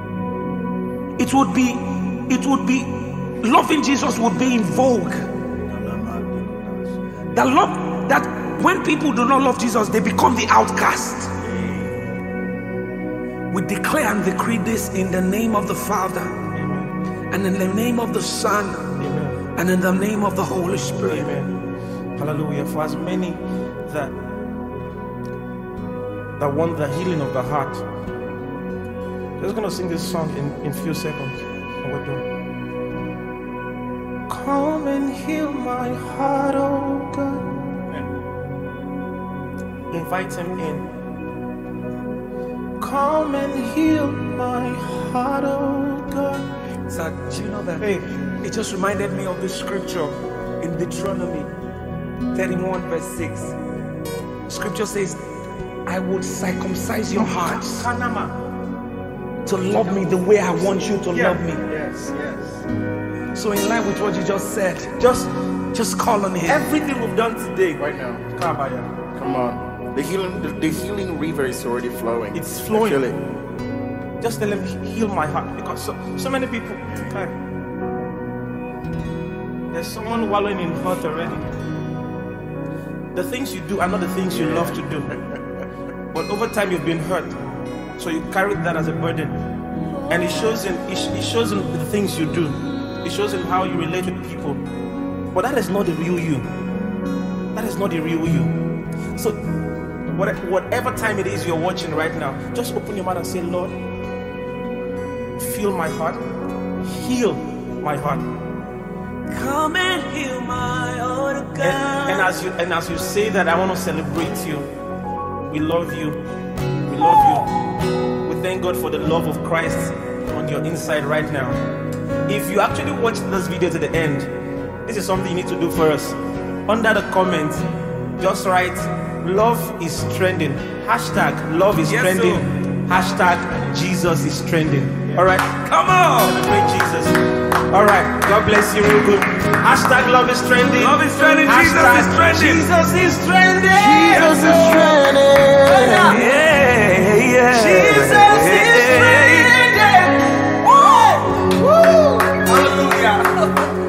It would be, it would be, loving Jesus would be in vogue. That love, that when people do not love Jesus, they become the outcast. We declare and decree this in the name of the Father, and in the name of the Son, and in the name of the Holy Spirit. Amen. Hallelujah. For as many that that want the healing of the heart. Just gonna sing this song in, in few seconds. Come and heal my heart, oh God. Invite him in. Come and heal my heart, oh God. Do you know that? Hey, It just reminded me of the scripture in Deuteronomy 31, verse 6. Scripture says, I would circumcise your hearts to love me the way I want you to Yeah. love me. Yes, yes. So, in line with what you just said, Just just call on Him. everything we've done today. Right now. Kabaya. Come on. The healing the, the healing river is already flowing. It's flowing. it. Just tell him heal my heart because so, so many people. There's someone wallowing in hurt already. The things you do are not the things you love to do, but over time you've been hurt, so you carry that as a burden, and it shows in it, it shows in the things you do. It shows in how you relate with people, but that is not the real you. That is not the real you. So, whatever time it is you're watching right now, just open your mouth and say, Lord, feel my heart, heal my heart. Come and heal my heart, oh And, and as you and as you say that, I want to celebrate you. We love you. We love you. We thank God for the love of Christ on your inside right now. If you actually watch this video to the end, this is something you need to do for us. Under the comment, just write love is trending. Hashtag love is Yes, trending. Hashtag Jesus is trending. All right. Come on. Celebrate Jesus. All right. God bless you real good. Hashtag love is trending. Love is trending. Jesus is trending. Jesus is trending. Jesus is trending. Yeah, yeah. Jesus is trending.